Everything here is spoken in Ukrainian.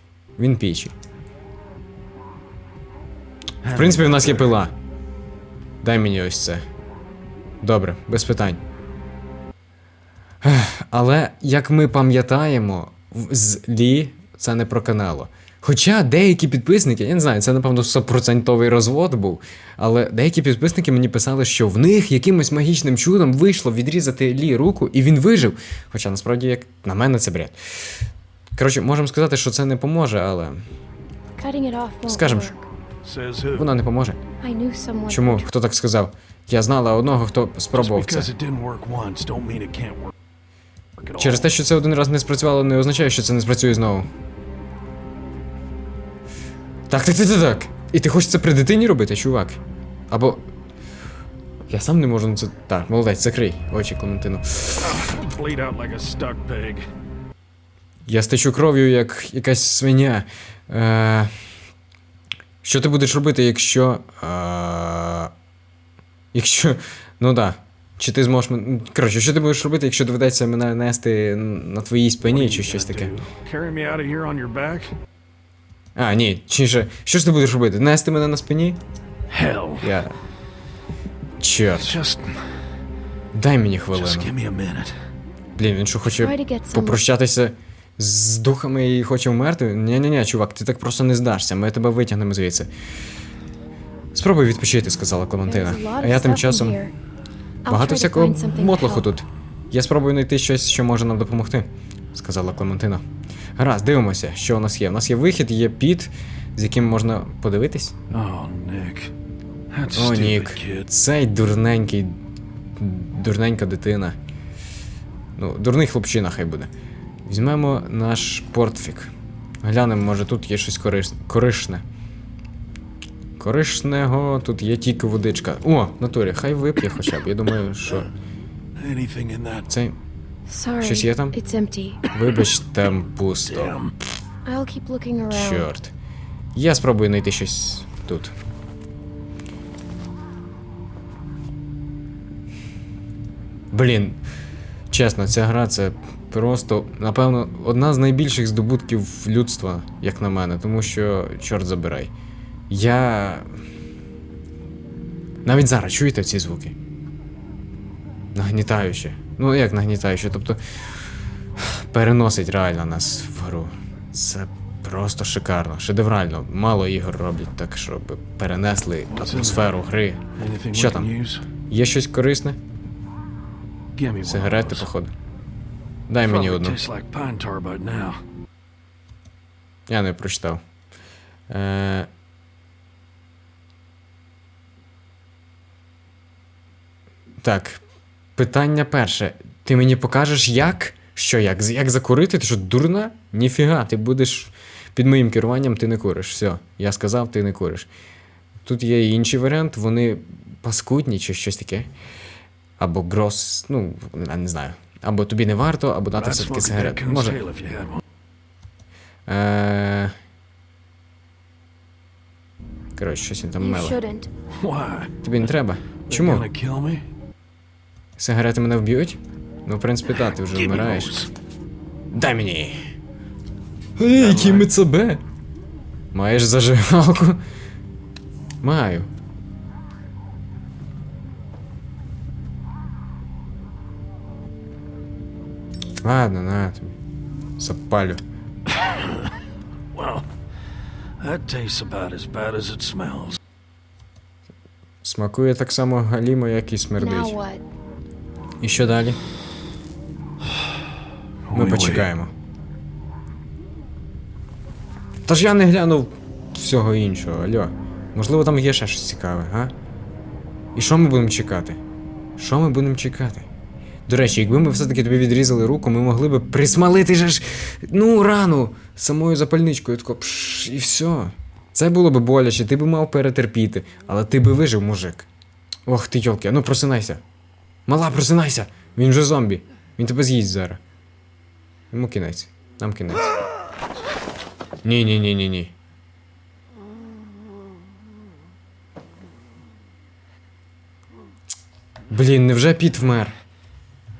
Він пічі. В принципі, в нас є пила. Дай мені ось це. Добре, без питань. Але, як ми пам'ятаємо, з Лі це не проканало. Хоча деякі підписники, я не знаю, це напевно 100% розвод був. Але деякі підписники мені писали, що в них якимось магічним чудом вийшло відрізати Лі руку, і він вижив. Хоча насправді, як на мене, це бред. Коротше, можемо сказати, що це не поможе, але Cutting it off won't Скажем, work. Says who? Ну, воно не поможе. Чому? Хто так сказав? Я знала одного, хто спробував це. Через те, що це один раз не спрацювало, не означає, що це не спрацює знову. Так, так, так, так, так. І ти хочеш це при дитині робити, чувак? Або. Я сам не можу на це. Так, молодець, закрий очі, Клементино. Я стечу кров'ю, як якась свиня. Е... Що ти будеш робити, якщо. Е... Якщо. Ну да. Чи ти зможеш. Коротше, що ти будеш робити, якщо доведеться мене нести на твоїй спині, чи щось таке? Carry me out of here on your back? А, ні, чинше. Що ж ти будеш робити? Нести мене на спині? Hell. Я. Чорт, Just, дай мені just хвилину. give me a minute. Блін, він що хоче попрощатися з духами і хоче вмерти? Ні-ні-ні, чувак, ти так просто не здашся, ми тебе витягнемо звідси. Спробуй відпочити, сказала Клементина. А я тим часом багато всякого мотлоху тут. Я спробую знайти щось, що може нам допомогти, сказала Клементина. Гаразд, дивимося, що у нас є. У нас є вихід, є піт, з яким можна подивитись. Nick. That О, Нік, цей дурненький. Дурненька дитина. Ну, дурний хлопчина хай буде. Візьмемо наш портфік. Глянемо, може тут є щось корис... корисне. Корисного, тут є тільки водичка. О, натурі, хай вип'є хоча б. Я думаю, що. Sorry. Щось є там? It's empty. Вибач, там пусто. I'll keep looking around. Чорт. Я спробую знайти щось тут. Блін. Чесно, ця гра це просто, напевно, одна з найбільших здобутків людства, як на мене, тому що, чорт забирай. Я. Навіть зараз чуєте ці звуки? Нагнітаюче. Ну, як нагнітаюче, тобто переносить реально нас в гру. Це просто шикарно, шедеврально. Мало ігор роблять так, щоб перенесли атмосферу гри. Що там? Є щось корисне? Сигарети, походу. Дай мені одну. Я не прочитав. Е... Так. Питання перше. Ти мені покажеш, як? Що, як? Як закурити? Ти що, дурна? Ніфіга, ти будеш під моїм керуванням, ти не куриш. Все, я сказав, ти не куриш. Тут є інший варіант, вони паскудні чи щось таке. Або грос, ну, не знаю. Або тобі не варто, або дати все-таки сигарет. Може. Е... Коротше, щось він там меле. Тобі не треба. Чому? Сигарети мене вб'ють? Ну, в принципі, так, ти вже вмираєш. Дай мені. Ей, який ми ЦБ? Маєш зажигалку? Маю. Ладно, на тобі. Запалю. Well, that tastes about as bad as it smells. Смакує так само галімо, як і Now смердить. what? І що далі? Ми почекаємо. Та ж я не глянув всього іншого, альо. Можливо, там є ще щось цікаве, га? І що ми будемо чекати? Що ми будемо чекати? До речі, якби ми все-таки тобі відрізали руку, ми могли би присмалити же ж ну рану самою запальничкою, тако пш, і все. Це було би боляче, ти би мав перетерпіти, але ти би вижив, мужик. Ох ти йолки, а ну просинайся. Мала, просинайся! Він же зомбі. Він тебе з'їсть зараз. Йому кінець. Нам кінець. Ні, ні, ні, ні, ні. Блін, невже піт вмер?